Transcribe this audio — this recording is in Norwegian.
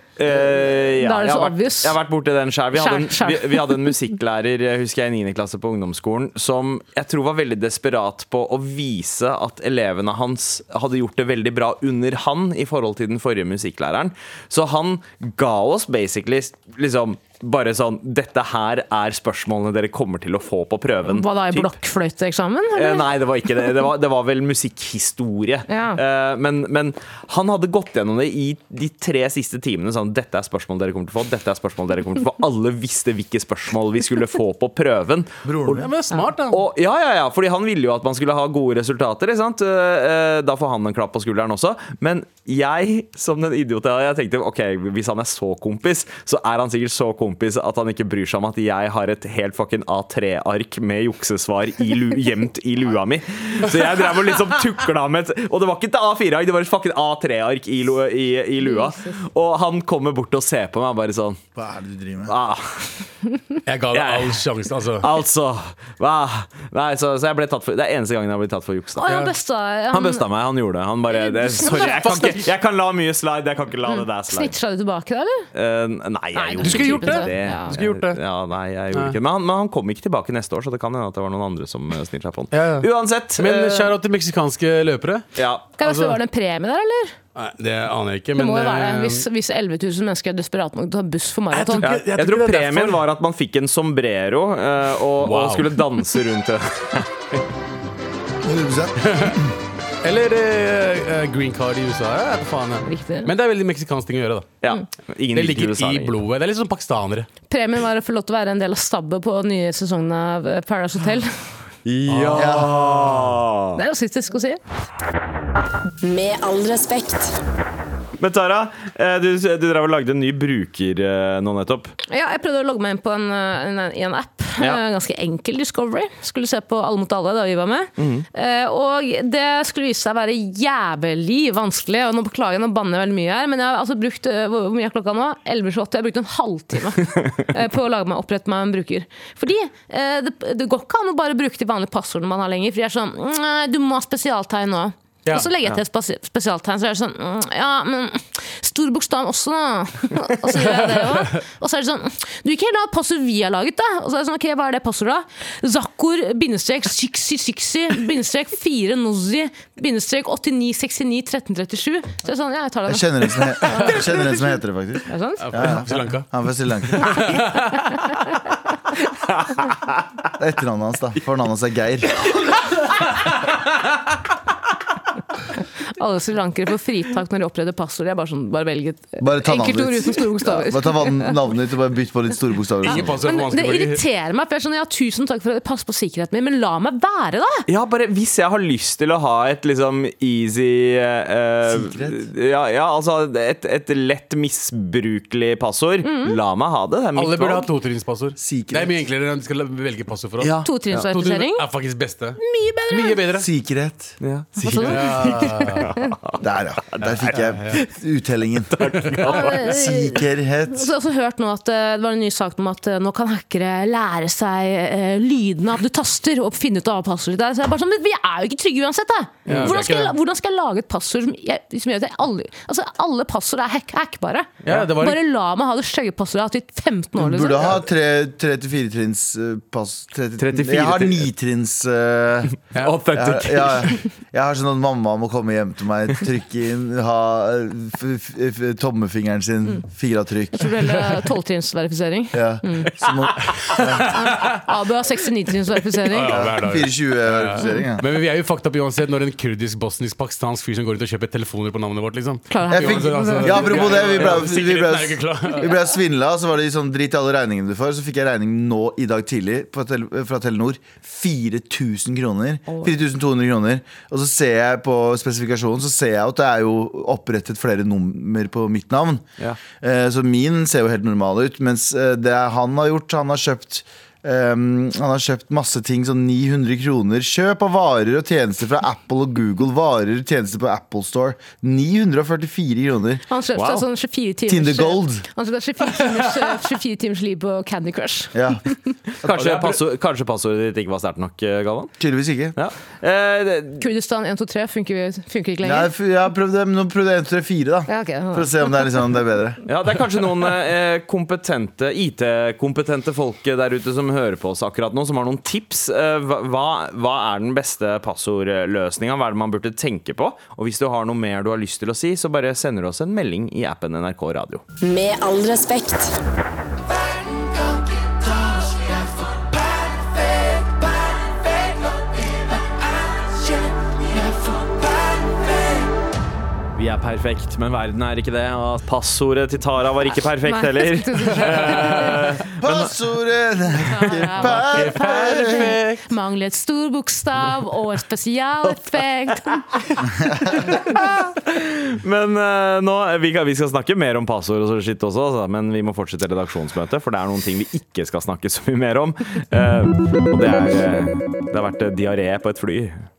Eh, ja, Da er det jeg så har vært- obvious. Jeg har vært borti den sjøl. Vi, hadde en- Skjær, skjær. vi, vi hadde en musikklærer jeg husker jeg, i 9. klasse på ungdomsskolen som jeg tror var veldig desperat på å vise at elevene hans hadde gjort det veldig bra under han i forhold til den forrige musikklæreren. Så han ga oss basically liksom bare sånn Dette her er spørsmålene dere kommer til å få på prøven. Hva da, i typ. blokkfløyteeksamen? Eh, eller? Nei, det var ikke det. Det var, det var vel musikkhistorie. Ja. Eh, men, men han hadde gått gjennom det i de tre siste timene. Sånn, dette er spørsmål dere kommer til å få. Dette er spørsmål dere kommer til å få. Alle visste hvilke spørsmål vi skulle få på prøven. Broren Ja, min. men det er smart, da. Og, ja, ja, ja, fordi han ville jo at man skulle ha gode resultater. Ikke sant? Eh, eh, Da får han en klapp på skulderen også. Men jeg, som den idioten jeg er, jeg tenkte ok, hvis han er så kompis, så er han sikkert så kompis at han ikke bryr seg om at jeg har et helt fucking A3-ark med juksesvar i lu gjemt i lua mi. Så jeg drev og liksom tukla med et Og det var ikke et A4-ark, det var et fucking A3-ark i, lu- i, i lua. Og han kommer bort og ser på meg bare sånn Hva er det du driver med? ah. Jeg ga det Ja, ja. all sjansen, altså. Altså hva? Nei, så, så jeg ble tatt for Det er eneste gangen jeg har blitt tatt for juks. Å, da han busta. Han busta meg. Han gjorde det. Han bare det, Sorry, jeg kan, ikke, jeg kan la mye slide. Jeg kan ikke la det der slide. Snitcha du tilbake da, eller? Eh, nei, jeg Nei, gjorde du skulle gjort ikke det. Ja. Du skulle gjort det. Ja, nei, jeg gjorde Nei. ikke det. Men han, men han kom ikke tilbake neste år, så det kan hende at det var noen andre som eh, snitcha på han. Ja, ja. Uansett. Men eh, kjære til meksikanske løpere. ja. Kan jeg Altså- spørre, Var det en premie der, eller? Nei, det aner jeg ikke, Det men må jo være eh, det, hvis, hvis 11 000 mennesker er desperate nok til å ta buss for maraton. Ja, Jeg- jeg jeg tror tror ikke det er premien derfor. var at man fikk en sombrero eh, og, Wow. og skulle danse rundt det. 100%. Eller eh, eh, green card i USA. Jeg vet faen, jeg. Riktig. Men det er veldig meksikansk ting å gjøre, da. Ja. Ingen Det liker ligger USA i lenger. blodet. Det er litt som pakistanere. Premien var å få lov til å være en del av stabbet på den nye sesongen av eh, Paradise Hotel. Ja! Det er rasistisk å si. Med all respekt. Men Tara, eh, du, du drev og lagde en ny bruker eh, nå nettopp. Ja, jeg prøvde å logge meg inn på en, eh, en, i en app. Ja. Eh, Ganske enkel Discovery. Skulle se på Alle mot alle da vi var med. Eh, og det skulle vise seg å være jævlig vanskelig. Og nå beklager jeg, nå banner jeg veldig mye her, men jeg har altså brukt eh, hvor hvor mye er klokka nå? 11.28. Jeg har brukt en halvtime eh, på å lage meg, opprette meg en bruker. Fordi eh, det, det går ikke an å bare bruke de vanlige passordene man har lenger. For de er sånn «Nei, Du må ha spesialtegn nå. Ja. Og så legger jeg til et spasi- spesialtegn, så er det sånn «Mm, Ja, men stor bokstav også, da. og så gjør jeg det også. Og så er det sånn Du gikk helt av passord vi har laget, da. Og så er det sånn, ok, hva er det passordet? da? Zakor, bindestrek, 6060, bindestrek 4, Nozzi, bindestrek 89, 69, 1337. Så er det sånn, ja, jeg tar Jeg det. kjenner en som, he jeg kjenner en som heter det, faktisk. Er det sånn? sant? Ja, Sri Lanka. Han er fra Sri Lanka. Det er etternavnet hans, da. Fornavnet hans er Geir. Alle srilankere får fritak når de oppreder passord. Jeg bare, sånn, bare velger et Bare ta navnet enkeltord ditt. uten store bokstaver. Bare ta van- navnet ditt og bare bytt på litt store bokstaver. Ingen passord for Men det vanskelige bruker. irriterer meg, for jeg er sånn, ja, tusen takk for at dere passer på sikkerheten min, men la meg være, da! Ja, bare hvis jeg har lyst til å ha et liksom easy eh, Sikkerhet. ja, ja, altså et, et lett misbrukelig passord. La meg ha det. Det er mitt Alle burde ha valg. totrinnspassord. Sikkerhet. Det er mye enklere enn de skal velge passord for oss. Ja. Totrinnsverifisering. er faktisk beste. Mye bedre. Mye bedre. Sikkerhet. Ja. Hva sa du? Der, ja. Der fikk jeg uttellingen. Sikkerhet. Så har jeg også hørt nå at eh, det var en ny sak om at eh, nå kan hackere lære seg eh, lydene av at du taster, og finne ut av passordet der. Så jeg er bare sånn, men vi er jo ikke trygge uansett, da! Ja, vi er hvordan, skal ikke jeg, det. hvordan skal jeg lage et passord som, jeg, som gjør at jeg aldri Altså, alle passord er hack hackbare. Ja, det var- Bare la meg ha det stygge passordet jeg har hatt i 15 år, Burde liksom. ha tre- tre til fire trins eh, pass. Tre til- 34 Jeg har ni trins eh, jeg, Authentic. jeg, jeg har sånn at mamma må komme hjem til meg, trykke inn, ha eh, f, f, f, tommefingeren sin, Mm. firavtrykk. Tror du heller Tolvtrinnsverifisering. Ja. Så må, Abu har 69-trinnsverifisering. Ja, hver dag. 24-verifisering, ja. Men vi er jo fucked up uansett når en kurdisk, bosnisk, pakistansk fyr som går rundt og kjøper telefoner på navnet vårt, liksom. Klarer Jeg hack. fikk, Altså, ja, apropos det, vi ble, ja, vi ble, sikkerheten er jo ikke klar. vi ble svindla, og så var det sånn drit i alle regningene du får. Så fikk jeg regning nå i dag tidlig på tel fra Telenor. 4200 kroner. 4200 kroner. Og så ser jeg på spesifikasjonen, så ser jeg at det er jo opprettet flere nummer på mitt navn. Ja. Eh, Så min ser jo helt normal ut, mens eh, det han har gjort, han har kjøpt ehm, han har kjøpt masse ting, sånn 900 kroner. Kjøp av varer og tjenester fra Apple og Google. Varer og tjenester på Apple Store. 944 kroner. Han kjøpte Wow. sånn 24 timers Tinder Gold. Han kjøpte 24 timers, 24 timers liv på Candy Crush. Ja, Kanskje, passord, kanskje passordet ditt ikke var sterkt nok, eh, Galvan? tydeligvis ikke. Ja. Eh, det- Kurdistan 123 funker, funker ikke Jeg, lenger. jeg har prøvd det, men nå prøvde jeg 134, da. Ja, ok. For å se om det er, liksom, det er bedre. ja, det er kanskje noen eh, kompetente IT-kompetente folk der ute som hører på oss akkurat nå, som har noen tips. Eh, hva- hva, hva er den beste passordløsninga? Hva er det man burde tenke på? Og hvis du har noe mer du har lyst til å si, så bare sender du oss en melding i appen NRK Radio. Med all respekt. Vi er perfekt, men verden er ikke det. Og passordet til Tara var ikke perfekt heller. Passordet er ikke perfekt. Manglet stor bokstav og en spesialeffekt. Men eh, nå, vi, kan, vi skal snakke mer om passord og sånn skitt også, altså, men vi må fortsette redaksjonsmøtet, for det er noen ting vi ikke skal snakke så mye mer om. Eh, og det, er, eh, det har vært eh, diaré på et fly.